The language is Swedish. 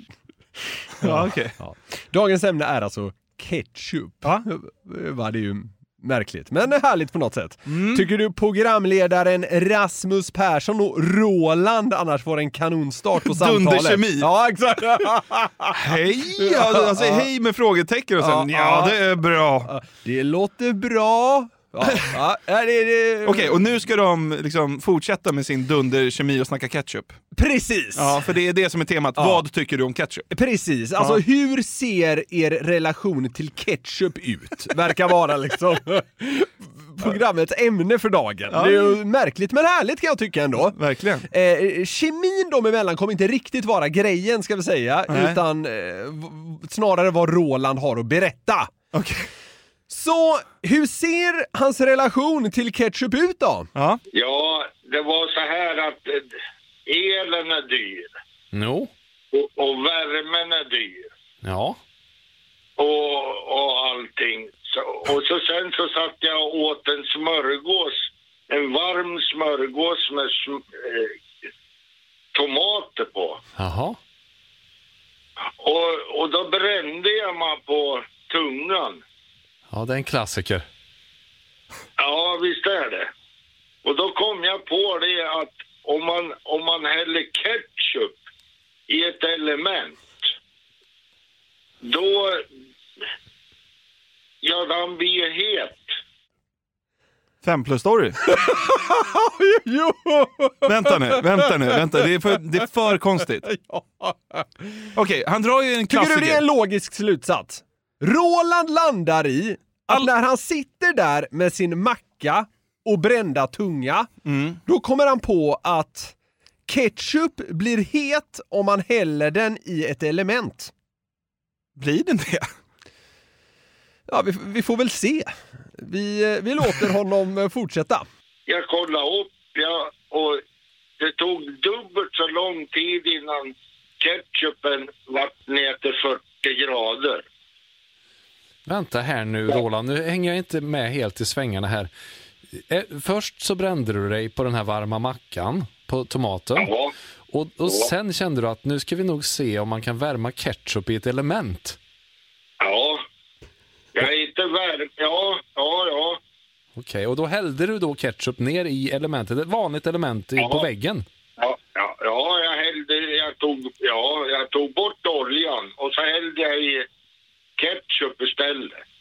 Ja, okej. Ja. Dagens ämne är alltså ketchup. Ja. Var det ju märkligt, men härligt på något sätt. Tycker du programledaren Rasmus Persson och Roland annars får en kanonstart på samtalet? Dunderkemi. Ja, exakt. Hej! Ja, alltså, hej med frågetecken och sen ja, ja. det är bra. Det låter bra. Ja, ja, det, det, Okej, och nu ska de liksom fortsätta med sin dunderkemi och snacka ketchup. Precis! Ja, för det är det som är temat. Ja. Vad tycker du om ketchup? Precis, alltså Ja. hur ser er relation till ketchup ut? Verkar vara liksom programmets ämne för dagen. Ja. Det är ju märkligt men härligt kan jag tycka ändå. Verkligen. Eh, kemin dem emellan kommer inte riktigt vara grejen ska vi säga, Nej. utan eh, snarare vad Roland har att berätta. Okej. Så hur ser hans relation till ketchup ut då? Ja. ja, det var så här att eh, elen är dyr Jo, och, och värmen är dyr ja. och, och allting. Så, och så sen så satt jag och åt en smörgås, en varm smörgås med sm- eh, tomater på. Jaha. Och, och då brände jag mig på tungan. Ja, det är en klassiker. Ja, visst är det. Och då kom jag på det att om man, om man häller ketchup i ett element, då... Ja, den blir het. Fem plus story. jo! vänta nu, vänta nu, vänta. Det är för, det är för konstigt. Okej, han drar ju en Tycker klassiker. du det är en logisk slutsats? Roland landar i att när han sitter där med sin macka och brända tunga, då kommer han på att ketchup blir het om man häller den i ett element. Blir den det? Ja, vi, vi får väl se. Vi, vi låter honom fortsätta. Jag kollade upp, ja, och det tog dubbelt så lång tid innan ketchupen vart ner till 40 grader. Vänta här nu Roland, nu hänger jag inte med helt i svängarna här. Eh, Först så brände du dig på den här varma mackan på tomaten. Ja, Och, och sen kände du att nu ska vi nog se om man kan värma ketchup i ett element. ja. Jag är inte värm... Ja, ja, ja. Okej, och då hällde du då ketchup ner i elementet, ett vanligt element i, Ja. på väggen. Ja, ja, ja jag hällde, jag tog, ja, jag tog bort oljan och så hällde jag i ketchup istället.